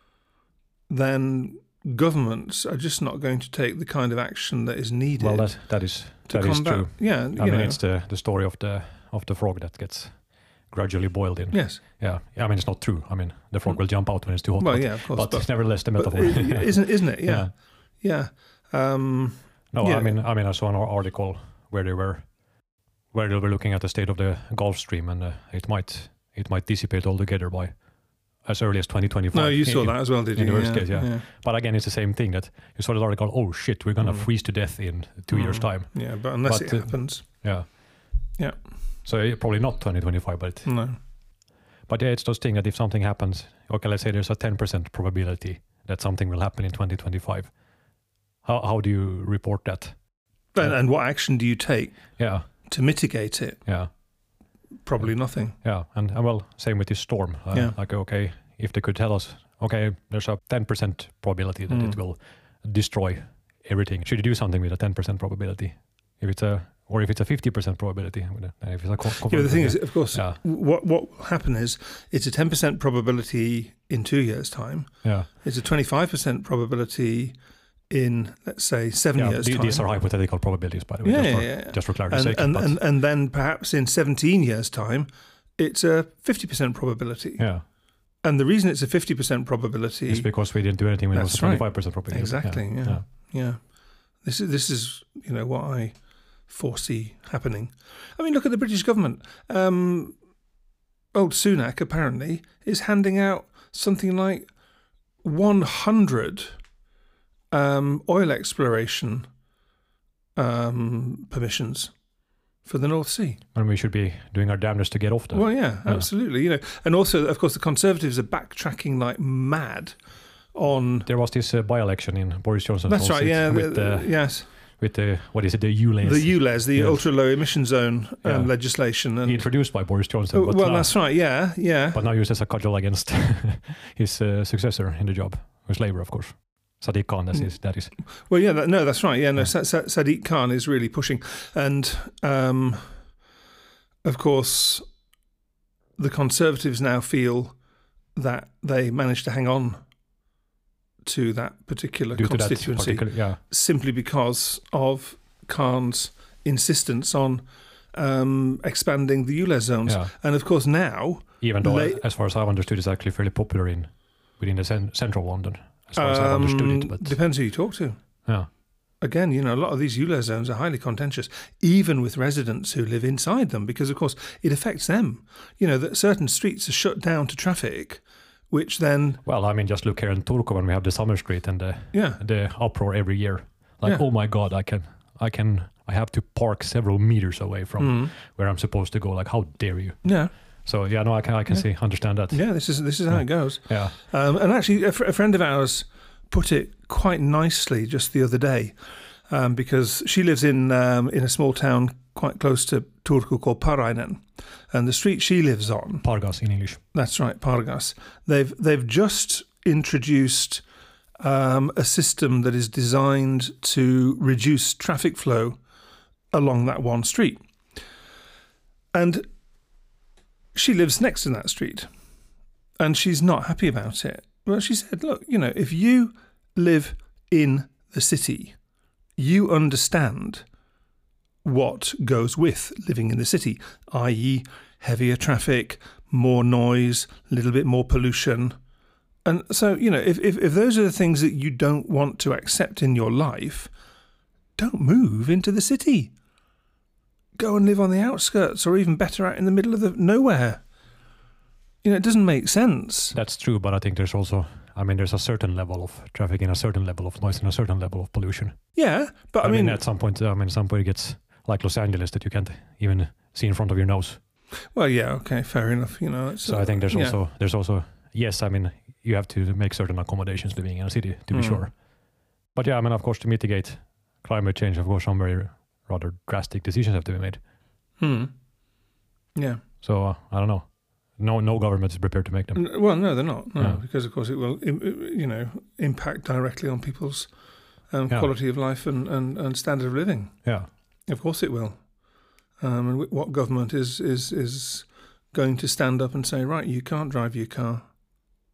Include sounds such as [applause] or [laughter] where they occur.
then governments are just not going to take the kind of action that is needed Well, that that is to that is combat. true. Yeah, you I mean, know. it's the the story of the of the frog that gets gradually boiled in. yes. Yeah. I mean, it's not true. I mean, the frog will jump out when it's too hot. Mm. Well, but- yeah, of course, but, but- it's nevertheless the But metaphor. [laughs] it- [laughs] isn't isn't it? Yeah, yeah. Um, No, Yeah. I mean, I mean, I saw an ar- article where they were, where they were looking at the state of the Gulf Stream, and uh, it might, it might dissipate altogether by as early as 2025. No, you In- saw in- that as well, did in you? the worst case, yeah. But again, it's the same thing that you saw the article. Oh shit, we're gonna Mm. freeze to death in two years' Mm. time. Yeah, but unless But, it uh, happens, Yeah. Yeah. So yeah, probably not 2025, but no. but yeah, it's those thing that if something happens, okay, let's say there's a 10% probability that something will happen in 2025. How how do you report that? And, and what action do you take Yeah, to mitigate it? yeah. Mm. Probably nothing. Yeah, and, and well, same with this storm. Uh, Yeah. Like, okay, if they could tell us, okay, there's a 10% probability that Mm. it will destroy everything. Should you do something with a 10% probability? If it's a, or if it's a 50% probability, with a- if it's a co- Yeah, but the confirmed thing is, thing, of course, yeah, what what will happen is it's a ten percent probability in two years' time. yeah, It's a twenty five percent probability in let's say seven yeah. years' The- time. These are hypothetical probabilities, by the way, yeah, just, yeah, for, yeah. just for clarity's And sake. and, but- and and then perhaps in seventeen years' time, it's a fifty percent probability. yeah, And the reason it's a fifty percent probability it's because we didn't do anything when it was That's a right. 25% probability. Exactly, yeah. yeah. Yeah, this is this is you know what I foresee happening. I mean, look at the British government. Um, old Sunak apparently is handing out something like 100 um, oil exploration um, permissions for the North Sea. And we should be doing our damnedest to get off that. Well, yeah, Yeah. absolutely. You know, and also, of course, the Conservatives are backtracking like mad on. there was this uh, by-election in Boris Johnson's That's old right. seat Yeah. the- with the, yes. with the what is it the ULEZ The ULEZ, the Yes. ultra low emission zone um, Yeah. E legislation, and introduced by Boris Johnson. Oh, but well, now, that's right. Yeah, yeah. but now used as a cudgel against [laughs] his uh, successor in the job, who's Labour, of course. Sadiq Khan, that's Mm. his, that is. Well, yeah. That, no, that's right. Yeah, no. Yeah. Sa- Sa- Sadiq Khan is really pushing, and um, of course, the Conservatives now feel that they managed to hang on to that particular due to that constituency particular, yeah, simply because of Khan's insistence on um, expanding the ULEZ zones. yeah. And of course, now, Even though, Late- as far as I've understood, it's actually fairly popular in within the cen- central London. As far as I've um, understood it, but depends who you talk to. yeah, Again, you know, a lot of these ULEZ zones are highly contentious, even with residents who live inside them, because of course it affects them. You know, that certain streets are shut down to traffic, which then, well, I mean, just look here in Turku when we have the summer street and the yeah, the uproar every year. Like, Yeah. oh my god, I can, I can, I have to park several meters away Hmm. from where I'm supposed to go. Like, how dare you? Mm. yeah, So yeah, no, I can, I can see, understand that. yeah. This is this is how it goes. yeah. Um, and actually, a, fr- a friend of ours put it quite nicely just the other day, um, because she lives in um, in a small town quite close to Turku called Parainen, and the street she lives on. Pargas in English. That's right, Pargas. They've they've just introduced um, a system that is designed to reduce traffic flow along that one street, and she lives next to that street, and she's not happy about it. Well, she said, "Look, you know, if you live in the city, you understand." What goes with living in the city, i.e., heavier traffic, more noise, a little bit more pollution. And so, you know, if, if, if those are the things that you don't want to accept in your life, don't move into the city. Go and live on the outskirts or even better out in the middle of the nowhere. You know, it doesn't make sense. That's true, but I think there's also, I mean, there's a certain level of traffic and a certain level of noise and a certain level of pollution. Yeah, but I, I, mean, mean, at some point, uh, I mean, at some point it gets like Los Angeles that you can't even see in front of your nose. well, yeah, okay, fair enough. You know, it's, So I think there's yeah. also, there's also, yes, I mean, you have to make certain accommodations living in a city to be Mm. sure. But yeah, I mean, of course, to mitigate climate change, of course, some very rather drastic decisions have to be made. Hmm. Yeah. So uh, I don't know. No, no government is prepared to make them. N- Well, no, they're not. No, No. because of course it will, im- i- you know, impact directly on people's um, Yeah. quality of life and, and, and standard of living. Yeah, Of course, it will. Um, and wh- what government is is is going to stand up and say, right, you can't drive your car.